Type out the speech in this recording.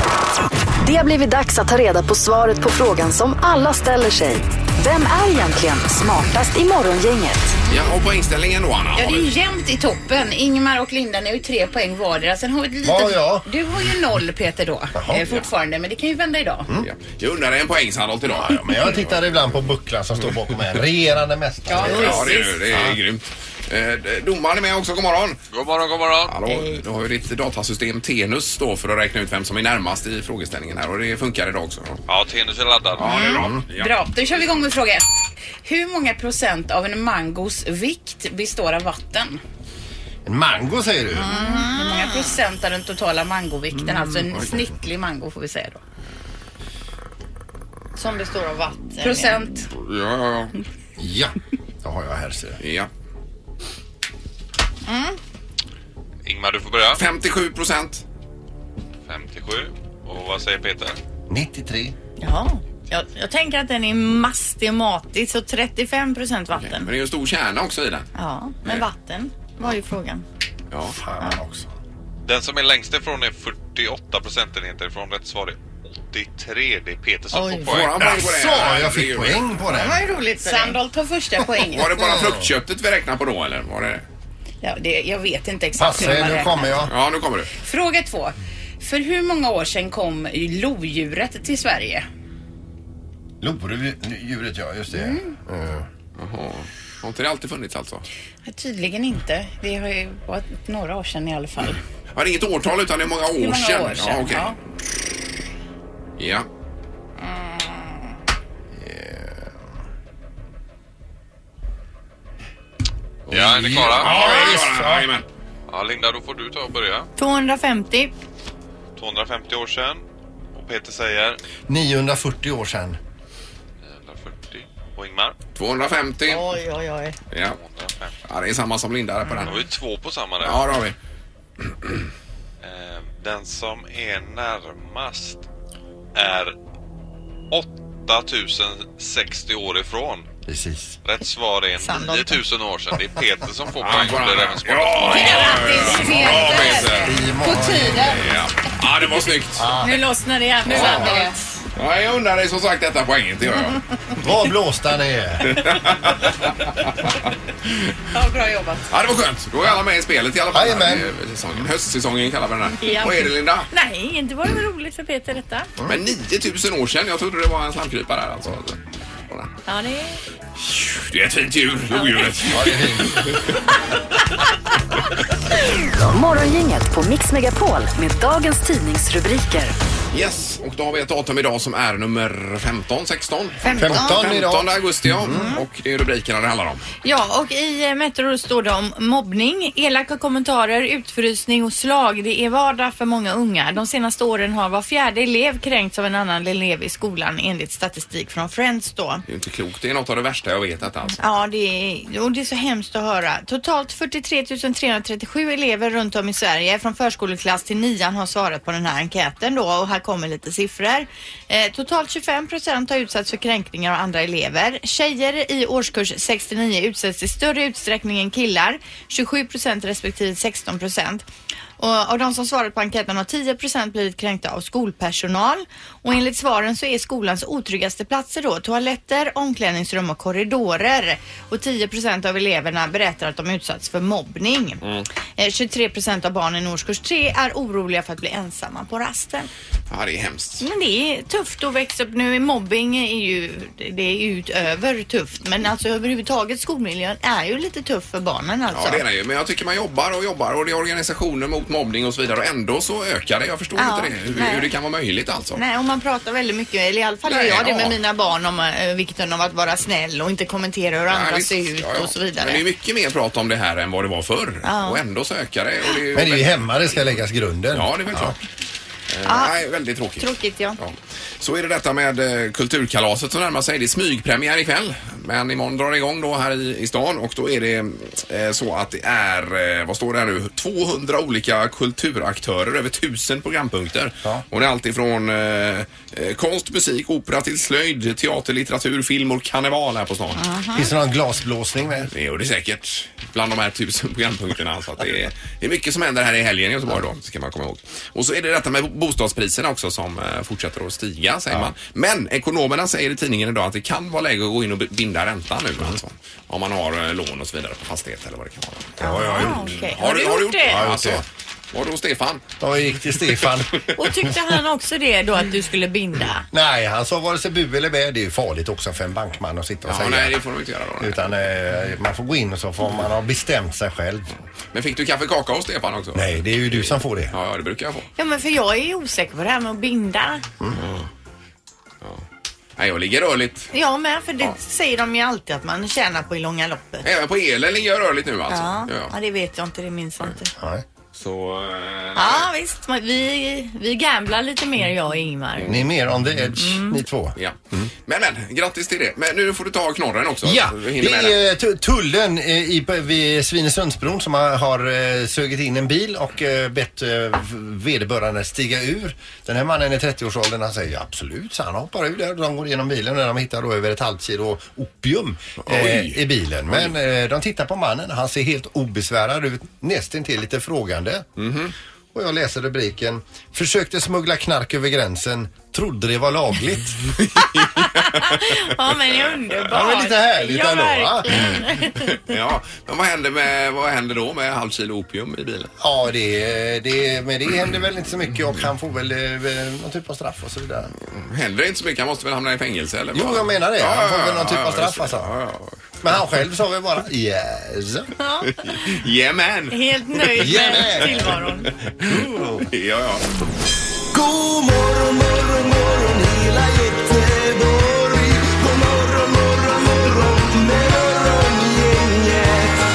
Det har blivit dags att ta reda på svaret på frågan som alla ställer sig. Vem är egentligen smartast i morgongänget? Ja, och poängställningen då, Anna? Ja, har det är vi- ju jämnt i toppen. Ingmar och Linda är ju tre poäng vardera. Sen har vi ett litet... Vad har jag? Du har ju noll Peter då, eh, fortfarande. Men det kan ju vända idag. Mm. Ja. Jag undrar en poäng, Sandholt, idag. Ja, Men jag tittar ibland på bucklan som står bakom mig. Regerande mästare. Ja, det är, det är grymt. Eh, domaren är med också. God morgon! God morgon, god morgon! Hallå, du har ju ditt datasystem Tenus då för att räkna ut vem som är närmast i frågeställningen här och det funkar idag också. Ja, Tenus är laddad. Ja, det är bra. Ja. Bra, då kör vi igång med fråga ett. Hur många procent av en mangos vikt består av vatten? En mango säger du? Hur många procent av den totala mangovikten? Alltså en snittlig mango får vi säga då. Som består av vatten. Procent. Ja, ja, ja. Ja. Det har jag här ser jag. ja. Ingmar, du får börja. 57 procent. 57. Och vad säger Peter? 93. Ja. Jag, jag tänker att den är mastematisk, så 35 procent Men vatten. det är ju en stor kärna också i den. Ja, men vatten var ju frågan. Ja. Fan också. Den som är längst ifrån är 48 procentenheter ifrån. Rätt svar är 83. Det är Peter som Oj. får poäng. Våran poäng på det. Så jag fick poäng på Det den. var ju roligt. för dig. Sandholt tar första poängen. Var det bara fruktköttet vi räknade på då eller? Var det? Ja, det, jag vet inte exakt Passa hur er, man nu kommer räknar. jag. Ja, nu kommer du. Fråga två. För hur många år sedan kom lodjuret till Sverige? Lodjuret ja, just det. Eh, Jaha. Har inte det alltid funnits alltså? Ja, Tydligen inte. Det har ju varit några år sedan i alla fall. Ja, det är inget årtal utan det är många år Hur många sedan. år sedan? Ja, okej. Ja. ja. Ja, är ni klara? Ja, Ja. det är bara- jajamän. Linda, då får du ta och börja. 250. 250 år sedan. Och Peter säger 940 år sedan. 140. Och Ingmar 250. Oj, oj, oj. Ja. 250. ja, det är samma som Linda där på den. Då har vi två på samma där. Ja, det har vi. Eh, Den som är närmast är 8060 år ifrån. Precis. Rätt svar är Sandholt. 9000 år sedan. Det är Peter som får Ja, poäng. bara- Det är även ja, ja, svaret. ja, ja, Peter. I På morgon. tiden. Ja. ja, det var snyggt. Nu lossnar det här. Nu Sandholt. Ja. Ja, jag undrar dig som sagt detta poängen, det gör jag. Vad blåsta ni är. Ja, bra jobbat. Ja, det var skönt. Då är alla med i spelet i alla fall. Jajamän. Det är säsongen. Höstsäsongen kallar vi den här. Ja. Vad är det Linda? Nej, inte var det väl roligt för Peter detta? Mm. Men 9000 år sedan. Jag trodde det var en slamkrypare här alltså. Kolla. Ja, det är... Det är ett fint djur, lodjuret. Ja, det är fint. Morgongänget på Mix Megapol med dagens tidningsrubriker. Yes, och då har vi ett datum idag som är nummer 15, 16. 15. 15 15 idag. Mm. augusti ja. Och det är rubrikerna det handlar om. Ja, och i eh, Metro står det om mobbning, elaka kommentarer, utfrysning och slag. Det är vardag för många unga. De senaste åren har var fjärde elev kränkts av en annan elev i skolan enligt statistik från Friends då. Det är inte klokt. Det är något av det värsta jag vet detta alltså. Ja, det är, och det är så hemskt att höra. Totalt 43 337 elever runt om i Sverige från förskoleklass till nian har svarat på den här enkäten då och här kommer lite siffror. Eh, totalt 25 procent har utsatts för kränkningar av andra elever. Tjejer i årskurs 69 utsätts i större utsträckning än killar, 27 procent respektive 16 procent. Och av de som svarat på enkäten har 10 blivit kränkta av skolpersonal. Och enligt svaren så är skolans otryggaste platser då toaletter, omklädningsrum och korridorer. Och 10 av eleverna berättar att de utsatts för mobbning. Mm. Eh, 23 av barnen i årskurs 3 är oroliga för att bli ensamma på rasten. Ja, det är hemskt. Men det är tufft att växa upp nu. Mobbing är ju, det är ju utöver tufft. Men alltså överhuvudtaget skolmiljön är ju lite tuff för barnen alltså. Ja, det är det ju. Men jag tycker man jobbar och jobbar och det är organisationer mot mobbning och så vidare och ändå så ökar det. Jag förstår Ja, inte det. Hur, nej. hur det kan vara möjligt alltså. Nej, och man pratar väldigt mycket, eller i alla fall gör Nej, jag det ja. med mina barn om eh, vikten av att vara snäll och inte kommentera hur andra visst. ser ut Ja, ja. och så Men det är vidare. mycket mer prat om det här än vad det var förr. Och ändå så ökar det. Och det är ju Men det är ju hemma det ska läggas grunden. Ja, det är väl klart. Eh, Ja. Nej, väldigt tråkigt. Tråkigt ja. Ja. Så är det detta med eh, Kulturkalaset som närmar sig. Det är smygpremiär ikväll. Men imorgon drar det igång då här i, i stan och då är det eh, så att det är, eh, vad står det här nu, 200 olika kulturaktörer, över 1000 programpunkter. Ja. Och det är allt ifrån eh, eh, konst, musik, opera till slöjd, teater, litteratur, film och karneval här på stan. Finns det någon glasblåsning med? Det gör det säkert bland de här tusen programpunkterna. Så att det, är, det är mycket som händer här i helgen i Göteborg då, ska man komma ihåg. Och så är det detta med bostadspriserna också som eh, fortsätter att stiga, säger man. Men ekonomerna säger i tidningen idag att det kan vara läge att gå in och b- binda räntan nu alltså. Om man har eh, lån och så vidare på fastighet eller vad det kan vara. Ja, jag Ah, okej. Har, du, gjort det? Ja, gjort alltså. det. Var då Stefan? Jag gick till Stefan. Och tyckte han också det då att du skulle binda? Nej, han sa vare sig bu eller bä. Det är ju farligt också för en bankman att sitta och Ja, säga. nej, det får de inte göra då. Utan eh, man får gå in och så får man ha bestämt sig själv. Men fick du kaffe och kaka hos Stefan också? Nej, det är ju du som får det. Ja, ja, det brukar jag få. Ja men för jag är osäker på det här med att binda. Nej, jag ligger rörligt. Ja, men för det säger de ju alltid att man tjänar på i långa loppet. Även på elen ligger jag rörligt nu alltså. Ja, Ja. ja, det vet jag inte, det minns jag inte. Nej. Så... eh, Ja, visst. men Vi, vi gamblar lite mer, jag och Ingmar. Ni är mer on the edge, ni två. Ja. Men men, grattis till det. Men nu får du ta knorren också. Ja, så du hinner det med den. är tu- tullen eh, i, vid Svinesundsbron som har- har eh, sugit in en bil och eh, bett eh, vederbörande stiga ur. Den här mannen i 30-årsåldern han säger absolut, så han hoppar ur där och de går igenom bilen och de hittar då över ett halvt kilo opium Oj. eh, i bilen. Men eh, de tittar på mannen, han ser helt obesvärad ut, nästintill lite frågande. Och jag läser rubriken Försökte smuggla knark över gränsen, trodde det var lagligt. Ja, men det är underbart. Ja, men lite härligt ja, ändå, va? verkligen. Ja, men vad händer, med, vad händer då med halv kilo opium i bilen? Ja, det, det, men det händer väl inte så mycket och han får väl eh, någon typ av straff och så vidare. Händer det inte så mycket? Han måste väl hamna i fängelse eller? Jo, vad? jag menar det. Han får ja, väl någon typ ja, av straff, just det. alltså. Ja, ja. Men han själv sa väl bara yes. Yeah man! Helt nöjd Yeah. med tillvaron. Ja, ja. God morgon, morgon, morgon hela Göteborg. God morgon, morgon, morgon med Morgongänget.